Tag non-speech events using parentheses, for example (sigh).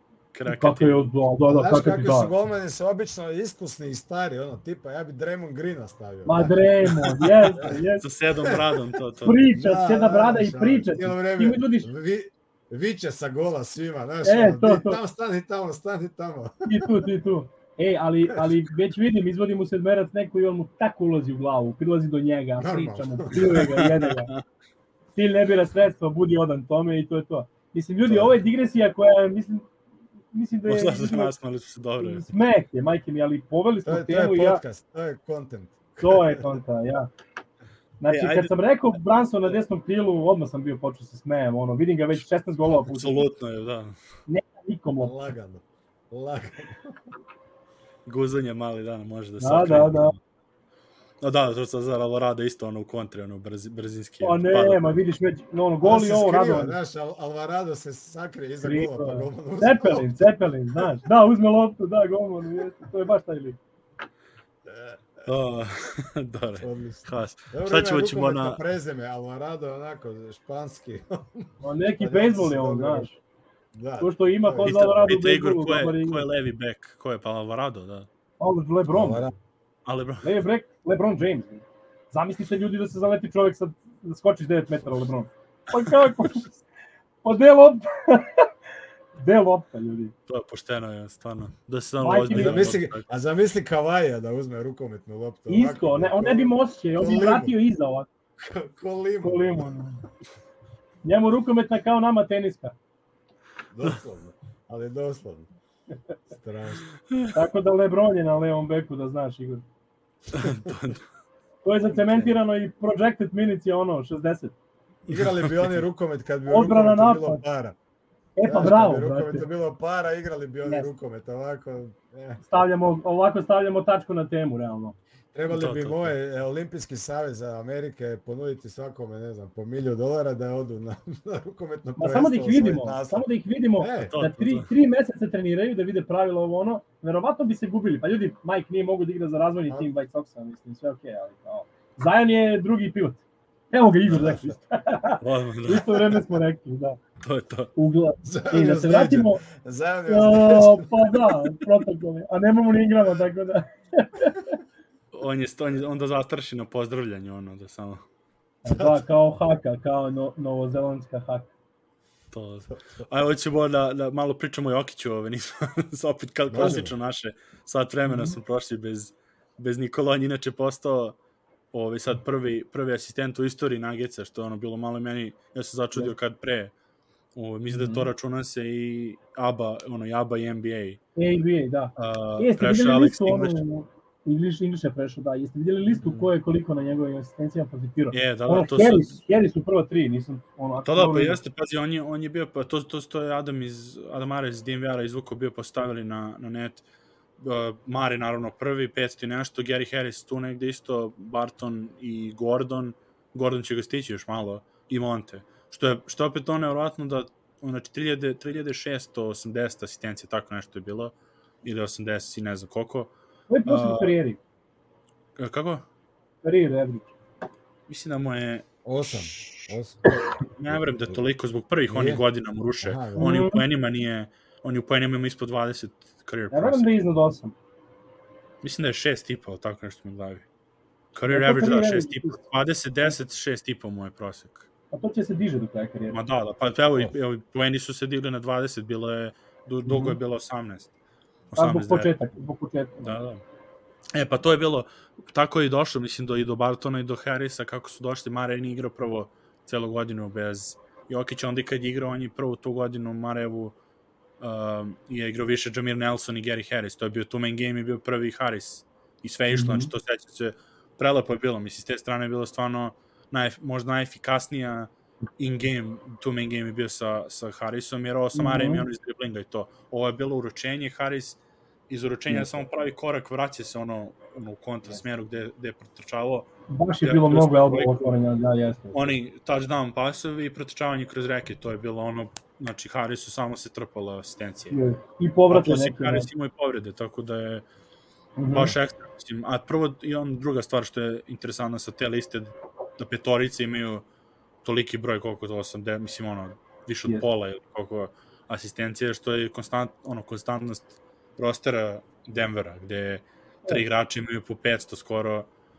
Kako je, da, da, da, Znaš kako ti su da. golmani su obično iskusni i stari, ono, tipa, ja bi Draymond Greena stavio. Ma da. Draymond, (laughs) jeste, jeste. Sa sedom bradom to. to. Priča, Da, sjeda brada i znaš, priča. Cijelo Ti vreme, mi ljudi, vi, viče sa gola svima, znaš, E, ono, to, ti to. tamo, stani tamo, stani tamo. (laughs) ti tu, ti tu. E, ali, ali već vidim, izvodi mu sedmerac neko i on mu tako ulazi u glavu, prilazi do njega, Normalno. priča mu, pljuje ga, jede ga. Cilj ne bira sredstva, budi odan tome i to je to. Mislim, ljudi, To je. ovo je digresija koja, mislim, mislim da je... Možda se nasmali su se dobro. Smeh je, majke mi, ali poveli To smo je, to je temu i ja, podcast, to je content. to je konta, ja. Znači, E, ajde. kad sam rekao Branson na desnom krilu, odmah sam bio počeo se smejem, ono, vidim ga već 16 golova puta, Apsolutno je, da. nikom lopta. Lagano. Lagano. Guzanje mali dan može da se Da, okrene. da, da. No da, to sa za Alvarado isto ono u kontri, ono brzi, brzinski. Pa ne, ma vidiš već, no, ono, On gol se i ovo radovanje. Znaš, Al Alvarado se sakrije iza Krivo, gola, pa da. golman Cepelin, loptu. Cepelin, znaš. Da, uzme loptu, da, golman, jeste, to je baš taj lik. O, (laughs) dobro. Has. Šta ćemo, ćemo na... prezime, Alvarado je onako španski. Ma neki (laughs) Pa bejsbol ja je sam on, znaš. da. To što ima To je kod isto. Alvarado u Pita Igor, ko je, ko je levi back? Ko je pa Alvarado, da. Lebron, bro, levi brek, Lebron James. Zamislite ljudi da se zaleti čovjek sad, da skoči s 9 metara Lebron. Pa kako? Pa gde lopta? Gde lopta, ljudi? to je pošteno, je, stvarno. Da se samo ozbiljno. zamisli, a zamisli Kavaja da uzme rukometnu loptu. Isto, ovako, ne, on ne bi osjećaj, on bi vratio iza ovako, (laughs) Ko limun. ko limun. Njemu rukometna kao nama teniska. Doslovno. Ali doslovno. Strašno. Tako da Lebron je na levom beku, da znaš, Igor. (laughs) To je zacementirano i projected minutes je ono 60. Igrali bi oni rukomet kad bi Odbrana rukometu bilo napad. para. E pa Znaš, bravo, kad bi brate. rukometu bilo para, igrali bi oni Jeste. rukomet, ovako. eh. Stavljamo, ovako stavljamo tačku na temu, realno. Trebali To, bi to, moj e, olimpijski savez za Amerike ponuditi svakome, ne znam, po milju dolara da odu na, (laughs) na rukometno Ma samo da ih prvenstvo, vidimo, samo da ih vidimo, E, da to, tri, to. tri meseca treniraju, da vide pravila ovo ono, verovatno bi se gubili. Pa ljudi, Mike nije mogu da igra za razvojni A. tim White Soxa, mislim, sve okej, ali kao... Zion je drugi pivot. Evo ga Igor (laughs) rekli. (laughs) Odmah, U da, isto vreme smo rekli, da. to je to. Ugla. I je da se vratimo, Zion je o, pa da, protokole, a nemamo ni igrama, tako da. On je, on, je, onda zastraši na pozdravljanju, ono, da samo Da, kao haka, kao no, novozelandska haka. to... A hoćemo da, da malo pričamo o Jokiću, ove, nismo (laughs) opet kao klasično naše, sat vremena Mhm. smo prošli bez, bez Nikola, on inače postao ovaj, sad prvi, prvi asistent u istoriji Nuggetsa, što je ono bilo malo meni, ja sam začudio kad pre, ovaj, mislim da to Mhm. računa se i ABA, ono, i ABA i NBA. NBA, da. Uh, Jeste prešao vidjeli Alex listu, English. English, English je prešao, da. Jeste vidjeli listu ko je koliko na njegovim asistencijama profitirao? Je, da, ono, da, to Harry, su... Harry su prva tri, nisam... Ono, Da, da, pa jeste, pazi, on je, on je bio, pa to, to, to je Adam iz, Adam Mare iz DNVR-a izvukao, bio postavili na, na net, uh, Mare naravno prvi, 500 i nešto, Gary Harris tu negde isto, Barton i Gordon, Gordon će ga stići još malo, i Monte. Što je, što je opet to nevjerojatno da, znači, 3000, 3680 asistencije, tako nešto je bilo, ili 80 i ne znam koliko. Ovo je prosjek u A- karijeri. E, Kako? Karijeri, average. Mislim da mu je, Osam. Osam. ne vrem da je toliko, zbog prvih Nije? onih godina mu ruše, Aha, da. on je u Mhm. poenima nije, on je u poenima ima ispod 20 career Ja verujem prosek. da je iznad 8. Mislim da je 6 i po, tako nešto mi u glavi. Career Ja, to average, da, career 6 i po. 20, 10, 6 i po mu je prosek. A to će se diže do kraja karijere. Ma da, da, pa evo, i- evo, poeni su se digli na 20, bilo je, du, dugo je Mhm. bilo 18. A zbog 18, početak, zbog početka. Da, da. E, pa to je bilo, tako je i došlo, mislim, do, i do Bartona i do Harrisa, kako su došli, Mare nije igrao prvo celu godinu bez Jokića, onda i kad je igrao, on je prvu tu godinu Marevu um, je igrao više Jamir Nelson i Gary Harris, to je bio two man game i bio prvi Harris i sve išlo, Mhm. znači to seća se, prelepo je bilo, mislim, s te strane je bilo stvarno naj, možda najefikasnija in-game, two-man game je bio sa, sa Harrisom, jer ovo sa Marejem Mhm. je ono iz driblinga i to. Ovo je bilo uručenje, Harris iz uručenja Mhm. samo pravi korak, vraća se ono, ono u kontra smjeru gde, gde je protrčavao. Baš je bilo mnogo elbow otvorenja, da, jeste. Oni touchdown pasovi i protrčavanje kroz reke, to je bilo ono, znači Harrisu samo se trpala asistencije. I A povratka plus i neke. Harris imao i povrede, tako da je Mhm. baš ekstra. Mislim, a prvo i on druga stvar što je interesantna sa te liste, da petorice imaju toliki broj koliko to 80, mislim ono, više od Jeste. pola ili koliko asistencije, što je konstant, ono, konstantnost rostera Denvera, gde tri igrača imaju po 500 skoro